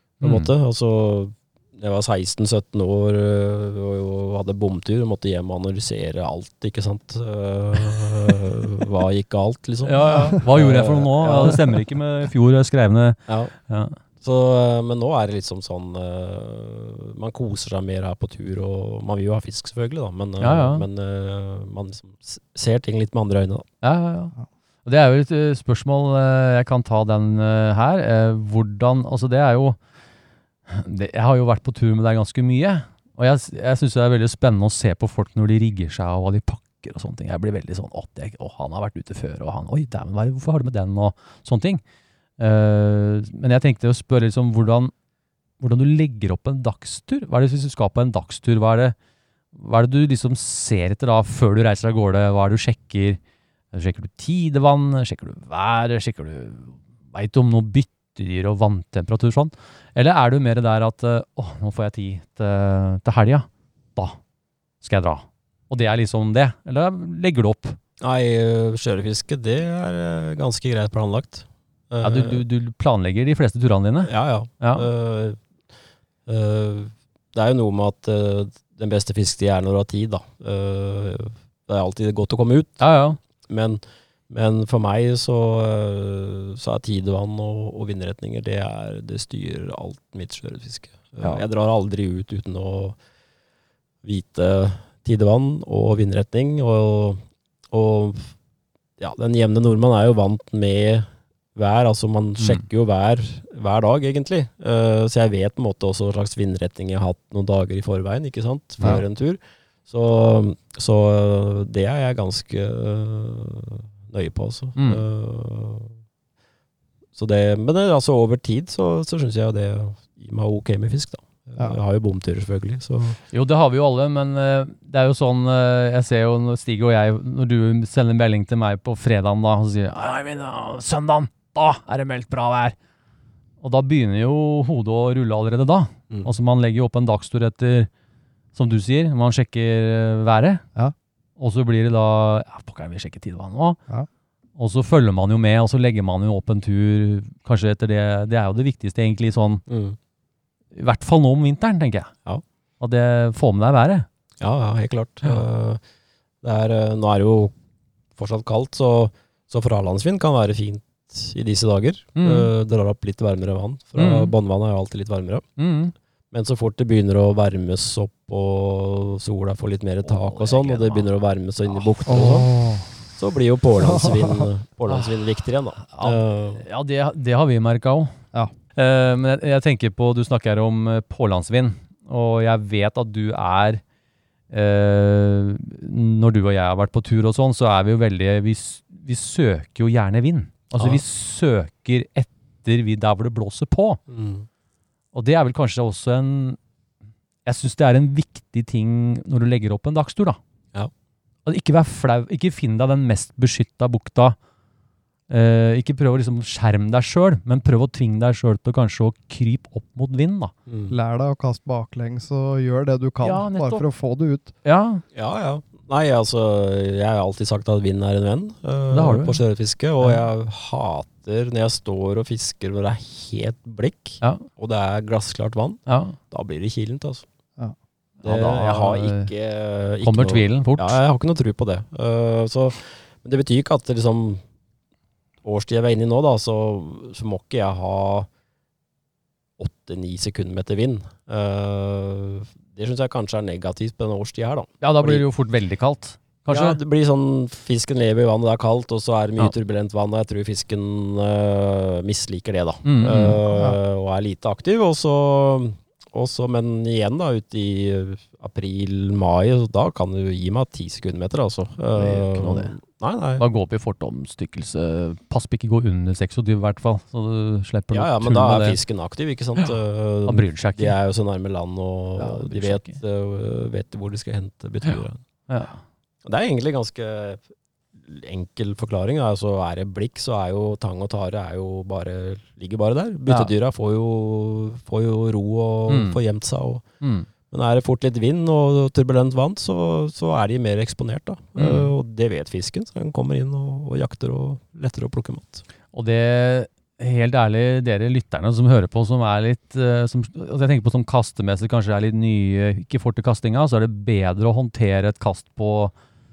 på en Mm. måte. Og så, jeg var 16-17 år eh, og, og hadde bomtur, og måtte hjem og analysere alt, ikke sant. Eh, Hva gikk galt, liksom. Ja, ja. Hva gjorde jeg for noe nå? Ja, det stemmer ikke med i fjor jeg skrev ned Ja. ja. Så, eh, men nå er det liksom sånn eh, Man koser seg mer her på tur, og man vil jo ha fisk, selvfølgelig, da, men, eh, Ja, ja. men eh, man liksom s- ser ting litt med andre øyne, da. Ja, ja, ja. Og det er jo et eh, spørsmål eh, jeg kan ta den eh, her. Eh, Hvordan Altså, det er jo det, Jeg har jo vært på tur med deg ganske mye. Og jeg, s- jeg syns det er veldig spennende å se på folk når de rigger seg, og hva de pakker og sånne ting. Jeg blir veldig sånn Å, det, å han har vært ute før, og han Oi, dæven, hva er det- hvorfor har du med den, og sånne ting. Eh, men jeg tenkte å spørre liksom hvordan, hvordan du legger opp en dagstur. Hva er det Hvis du skal på en dagstur, hva er det, hva er det du liksom ser etter da, før du reiser av gårde? Hva er det du sjekker? Sjekker du tidevann? Sjekker du været? Sjekker du Veit du om noe byttedyr og vanntemperatur sånn? Eller er du mer der at eh, åh, nå får jeg tid til, til helga. Da skal jeg dra. Og det er liksom det. Eller legger du opp? Nei, øh, skjørefiske, det er øh, ganske greit planlagt. Øh, Ja, du, du, du planlegger de fleste turene dine. Ja, ja. Ja. Øh, øh, det er jo noe med at øh, den beste fisketida er når du har tid, da. Øh, det er alltid godt å komme ut, Ja, ja. men, men for meg så, øh, så er tidevann og, og vindretninger, det, er, det styrer alt mitt sjøørretfiske. Ja. Jeg drar aldri ut uten å vite tidevann og vindretning, og, og ja, den jevne nordmann er jo vant med vær, altså man sjekker jo vær hver dag egentlig, Eh, så jeg vet på en måte også hva slags vindretning jeg har hatt noen dager i forveien, ikke sant, før Ja. en tur. Så, så øh, det er jeg ganske eh, nøye på, altså. Mm. Eh, så det, men det, er altså over tid så, så syns jeg jo det gir meg ok med fisk, da. Ja. Jeg har jo bomturer, selvfølgelig, så Jo, det har vi jo alle, men eh, det er jo sånn eh, Jeg ser jo når Stig og jeg, når du sender en melding til meg på fredagen da, og sier «Nei, men, ah, søndagen, da er det meldt bra vær. Og da begynner jo hodet å rulle allerede da. Mm. Altså man legger jo opp en dagstur etter, som du sier, man sjekker eh, været. Ja. Og så blir det da Ja, pokker, vi sjekker tidvann nå. Ja. Og så følger man jo med, og så legger man jo opp en tur kanskje etter det. Det er jo det viktigste egentlig sånn, i hvert fall nå om vinteren, tenker jeg. Ja. At det får med deg været. Ja, ja, helt klart. Eh, Det er, eh, nå er det jo fortsatt kaldt, så, så fralandsvind kan være fint i disse dager. Mm. Eh, drar opp litt varmere vann. Fra Mm. Båndvannet er jo alltid litt varmere. Mm. Men så fort det begynner å varmes opp, og sola får litt mer tak og sånn, og det begynner å varmes og inn i buktene og sånn, så blir jo pålandsvind, pålandsvind viktigere igjen, da. Eh, Ja, det, det har vi merka òg. Ja. men jeg, jeg tenker på Du snakker om eh, pålandsvind, og jeg vet at du er eh, Når du og jeg har vært på tur og sånn, så er vi jo veldig Vi, s- vi søker jo gjerne vind. Altså, Ja. vi søker etter vi der hvor det blåser på. mm. Og det er vel kanskje også en Jeg syns det er en viktig ting når du legger opp en dagstur, da. Ja. At ikke vær flau. Ikke finn deg den mest beskytta bukta. Eh, ikke prøv å liksom skjerme deg sjøl, men prøv å tvinge deg sjøl til kanskje å krype opp mot vind, da. Mm. Lær deg å kaste baklengs og gjør det du kan, Ja, nettopp. bare for å få det ut. Ja, Ja, ja. Nei, altså, jeg har alltid sagt at vind er en venn eh, Det har du. på sjøørretfiske. Og jeg hater når jeg står og fisker hvor det er helt blikk, ja, og det er glassklart vann. ja. Da blir det kilent, altså. Ja. Det, Ja, da, jeg har ikke, eh, ikke Kommer noe- tvilen fort. Ja, jeg har ikke noe tro på det. Eh, så, men det betyr ikke at det liksom årstida vi er inne i nå, da, så, så må ikke jeg ha åtte-ni sekundmeter vind. Eh, det syns jeg kanskje er negativt på denne årstida her, da. Ja, da blir det jo fort veldig kaldt, kanskje. Ja, det blir sånn fisken lever i vann, og det er kaldt, og så er det Ja. mye turbulent vann, og jeg tror fisken øh, misliker det, da. Mm, mm, Øh, og er lite aktiv. Og så, og så- men igjen, da, ute i øh, april-mai, så da kan du gi meg ti sekundmeter, altså. gjør ikke noe, Øh, det. Nei, nei. Da går opp i fortomstykkelse. Pass på ikke gå under 26, i hvert fall, så du slipper Ja, noe ja, men tull da med er det. fisken aktiv, ikke sant? Øh, Da bryr han seg de ikke. er jo så nærme land, og Ja, det bryr de seg vet, øh, vet hvor de skal hente byttedyra. Ja. Det er egentlig ganske enkel forklaring. da. Altså, er det blikk, så er jo tang og tare er jo bare, ligger bare der. Byttedyra får, jo, får jo ro og Mm. får gjemt seg. Og, Mm. men er det fort litt vind og turbulent vann, så, så er de mer eksponert. Da. Mm. Eh, og det vet fisken, så den kommer inn og, og jakter og letter å plukke mat. Og det, helt ærlig, dere lytterne som hører på, som er litt eh, som, altså Jeg tenker på sånn kastemessig, kanskje er litt nye, ikke får til kastinga, så er det bedre å håndtere et kast på